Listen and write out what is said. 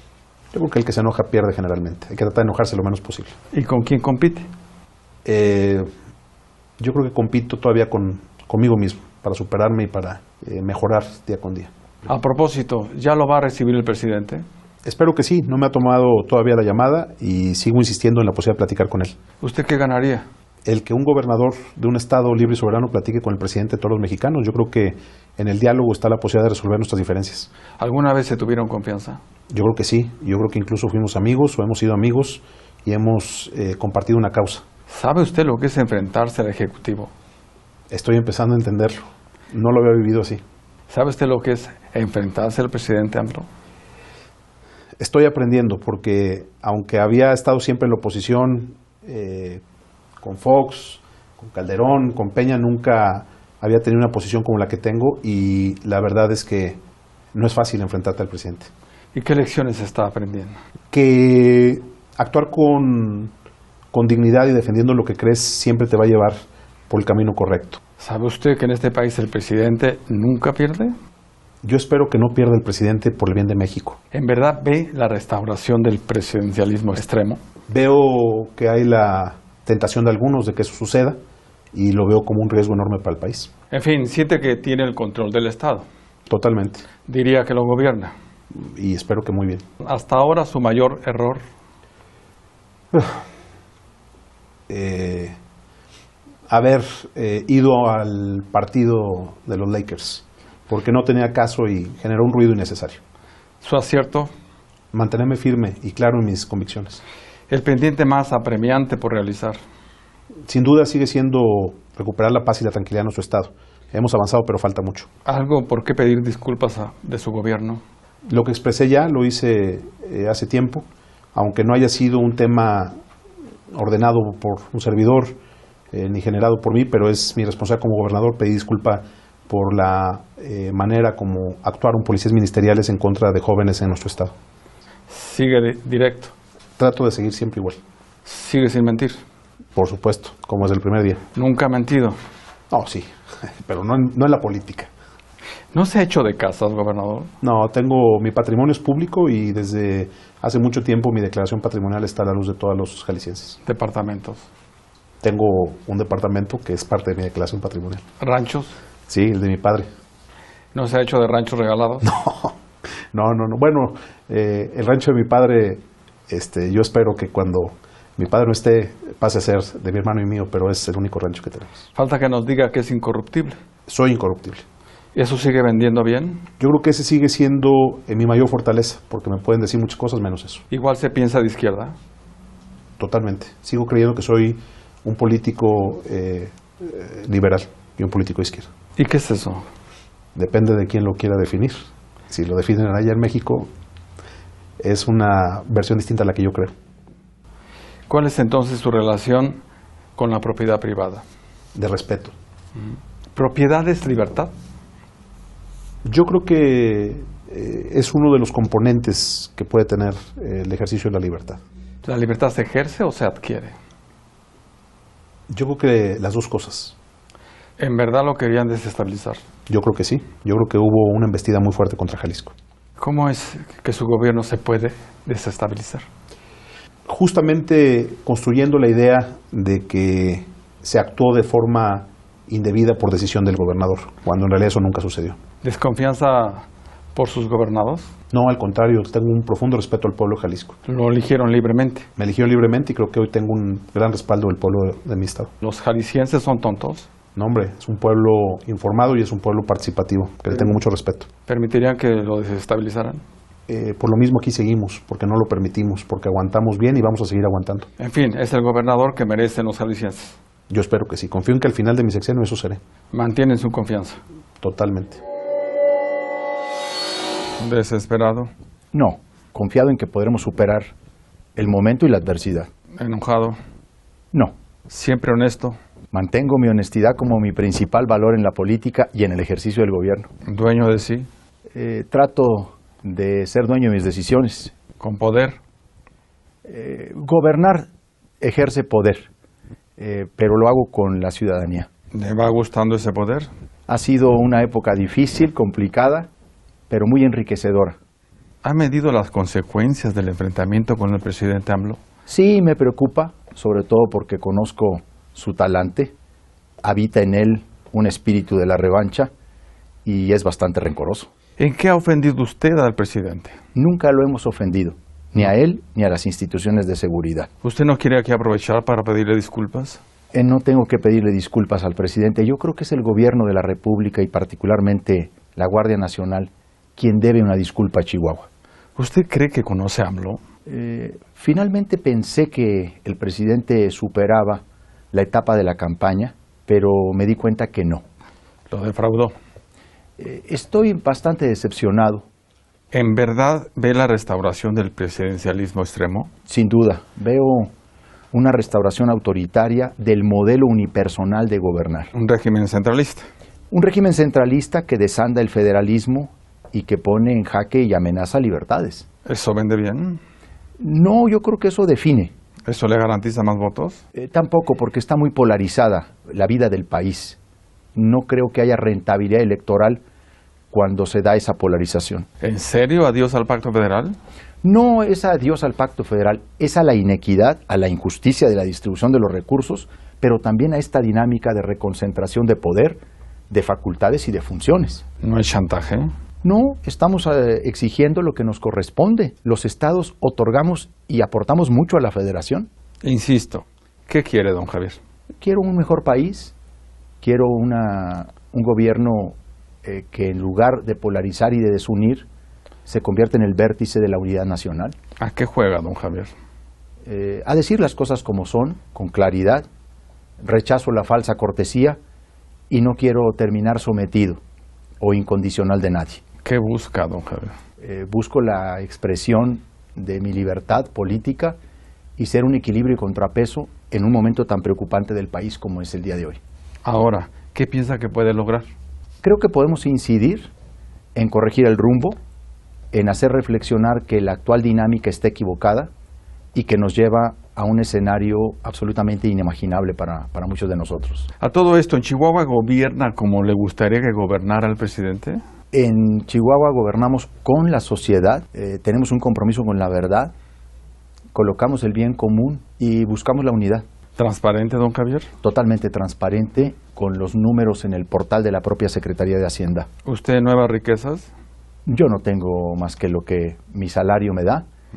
Yo creo que el que se enoja pierde generalmente. Hay que tratar de enojarse lo menos posible. ¿Y con quién compite? Eh, yo creo que compito todavía con, conmigo mismo para superarme y para eh, mejorar día con día. A propósito, ¿ya lo va a recibir el presidente? Espero que sí, no me ha tomado todavía la llamada y sigo insistiendo en la posibilidad de platicar con él. ¿Usted qué ganaría? El que un gobernador de un Estado libre y soberano platique con el presidente de todos los mexicanos, yo creo que en el diálogo está la posibilidad de resolver nuestras diferencias. ¿Alguna vez se tuvieron confianza? Yo creo que sí, yo creo que incluso fuimos amigos o hemos sido amigos y hemos eh, compartido una causa. ¿Sabe usted lo que es enfrentarse al Ejecutivo? Estoy empezando a entenderlo, no lo había vivido así. ¿Sabe usted lo que es enfrentarse al presidente AMLO? Estoy aprendiendo porque aunque había estado siempre en la oposición, eh, con Fox, con Calderón, con Peña, nunca había tenido una posición como la que tengo y la verdad es que no es fácil enfrentarte al presidente. ¿Y qué lecciones está aprendiendo? Que actuar con, con dignidad y defendiendo lo que crees siempre te va a llevar por el camino correcto. ¿Sabe usted que en este país el presidente nunca pierde? Yo espero que no pierda el presidente por el bien de México. ¿En verdad ve la restauración del presidencialismo extremo? Veo que hay la tentación de algunos de que eso suceda y lo veo como un riesgo enorme para el país. En fin, siente que tiene el control del Estado. Totalmente. Diría que lo gobierna. Y espero que muy bien. Hasta ahora su mayor error. Eh, haber eh, ido al partido de los Lakers porque no tenía caso y generó un ruido innecesario. Su acierto. Mantenerme firme y claro en mis convicciones. El pendiente más apremiante por realizar. Sin duda sigue siendo recuperar la paz y la tranquilidad en nuestro Estado. Hemos avanzado, pero falta mucho. Algo por qué pedir disculpas a- de su gobierno. Lo que expresé ya lo hice eh, hace tiempo, aunque no haya sido un tema ordenado por un servidor eh, ni generado por mí, pero es mi responsabilidad como gobernador pedir disculpa por la eh, manera como actuaron policías ministeriales en contra de jóvenes en nuestro estado. Sigue di- directo. Trato de seguir siempre igual, Sigue sin mentir. por supuesto, como desde el primer día. Nunca ha mentido. No, sí, pero no, en- no en la política. ¿No se ha hecho de casas, gobernador? No, tengo mi patrimonio es público y desde hace mucho tiempo mi declaración patrimonial está a la luz de todos los jaliscienses. Departamentos, Tengo un departamento que es parte de mi declaración patrimonial. ranchos. Sí, el de mi padre. ¿No se ha hecho de ranchos regalados? No, no, no. Bueno, eh, el rancho de mi padre, este, yo espero que cuando mi padre no esté pase a ser de mi hermano y mío, pero es el único rancho que tenemos. Falta que nos diga que es incorruptible. Soy incorruptible. ¿Y eso sigue vendiendo bien? Yo creo que ese sigue siendo eh, mi mayor fortaleza, porque me pueden decir muchas cosas menos eso. Igual se piensa de izquierda. Totalmente. Sigo creyendo que soy un político eh, eh, liberal y un político de izquierda. ¿Y qué es eso? Depende de quién lo quiera definir. Si lo definen allá en México, es una versión distinta a la que yo creo. ¿Cuál es entonces su relación con la propiedad privada? de respeto. ¿Propiedad es libertad? Yo creo que eh, es uno de los componentes que puede tener eh, el ejercicio de la libertad. ¿La libertad se ejerce o se adquiere? Yo creo que las dos cosas. En verdad lo querían desestabilizar. Yo creo que sí. Yo creo que hubo una embestida muy fuerte contra Jalisco. ¿Cómo es que su gobierno se puede desestabilizar? Justamente construyendo la idea de que se actuó de forma indebida por decisión del gobernador, cuando en realidad eso nunca sucedió. ¿Desconfianza por sus gobernados? No, al contrario, tengo un profundo respeto al pueblo de Jalisco. Lo eligieron libremente. Me eligió libremente y creo que hoy tengo un gran respaldo del pueblo de mi estado. ¿Los jaliscienses son tontos? No, hombre, es un pueblo informado y es un pueblo participativo, que le tengo mucho respeto. ¿Permitirían que lo desestabilizaran? Eh, por lo mismo aquí seguimos, porque no lo permitimos, porque aguantamos bien y vamos a seguir aguantando. En fin, es el gobernador que merecen los jaliscienses. Yo espero que sí. Confío en que al final de mi sexenio eso seré, Mantienen su confianza. totalmente. Desesperado, No, confiado en que podremos superar el momento y la adversidad. enojado, No, siempre honesto, mantengo mi honestidad como mi principal valor en la política y en el ejercicio del gobierno. dueño de sí, Eh, trato de ser dueño de mis decisiones. con poder, Eh, gobernar ejerce poder, eh, pero lo hago con la ciudadanía. le va gustando ese poder. Ha sido una época difícil, complicada, pero muy enriquecedora. ¿Ha medido las consecuencias del enfrentamiento con el presidente AMLO? Sí, me preocupa, sobre todo porque conozco su talante, habita en él un espíritu de la revancha y es bastante rencoroso. ¿En qué ha ofendido usted al presidente? Nunca lo hemos ofendido, ni a él ni a las instituciones de seguridad. ¿Usted no quiere aquí aprovechar para pedirle disculpas? Eh, no tengo que pedirle disculpas al presidente. Yo creo que es el gobierno de la República y particularmente la Guardia Nacional quien debe una disculpa a Chihuahua. ¿Usted cree que conoce a AMLO? Eh, finalmente pensé que el presidente superaba la etapa de la campaña, pero me di cuenta que no. Lo defraudó. Eh, estoy bastante decepcionado, ¿En verdad ve la restauración del presidencialismo extremo? sin duda. Veo una restauración autoritaria del modelo unipersonal de gobernar. Un régimen centralista. Un régimen centralista que desanda el federalismo y que pone en jaque y amenaza libertades. ¿Eso vende bien? No, yo creo que eso define. ¿Eso le garantiza más votos? Eh, tampoco porque está muy polarizada la vida del país. No creo que haya rentabilidad electoral cuando se da esa polarización. ¿En serio? ¿Adiós al pacto federal? No es adiós al pacto federal, es a la inequidad, a la injusticia de la distribución de los recursos, pero también a esta dinámica de reconcentración de poder, de facultades y de funciones. ¿No hay chantaje? No, estamos eh, exigiendo lo que nos corresponde. Los estados otorgamos y aportamos mucho a la federación. Insisto, ¿qué quiere don Javier? quiero un mejor país, quiero una, un gobierno eh, que en lugar de polarizar y de desunir, se convierte en el vértice de la unidad nacional. ¿A qué juega don Javier? Eh, a decir las cosas como son, con claridad, rechazo la falsa cortesía y no quiero terminar sometido o incondicional de nadie. ¿Qué busca don Javier? Eh, busco la expresión de mi libertad política y ser un equilibrio y contrapeso en un momento tan preocupante del país como es el día de hoy. Ahora, ¿qué piensa que puede lograr? Creo que podemos incidir en corregir el rumbo, en hacer reflexionar que la actual dinámica está equivocada y que nos lleva a un escenario absolutamente inimaginable para, para muchos de nosotros. ¿A todo esto en Chihuahua gobierna como le gustaría que gobernara el presidente? En Chihuahua gobernamos con la sociedad, eh, tenemos un compromiso con la verdad, colocamos el bien común y buscamos la unidad ¿Transparente don Javier? totalmente transparente con los números en el portal de la propia Secretaría de Hacienda. ¿Usted nuevas riquezas? Yo no tengo más que lo que mi salario me da.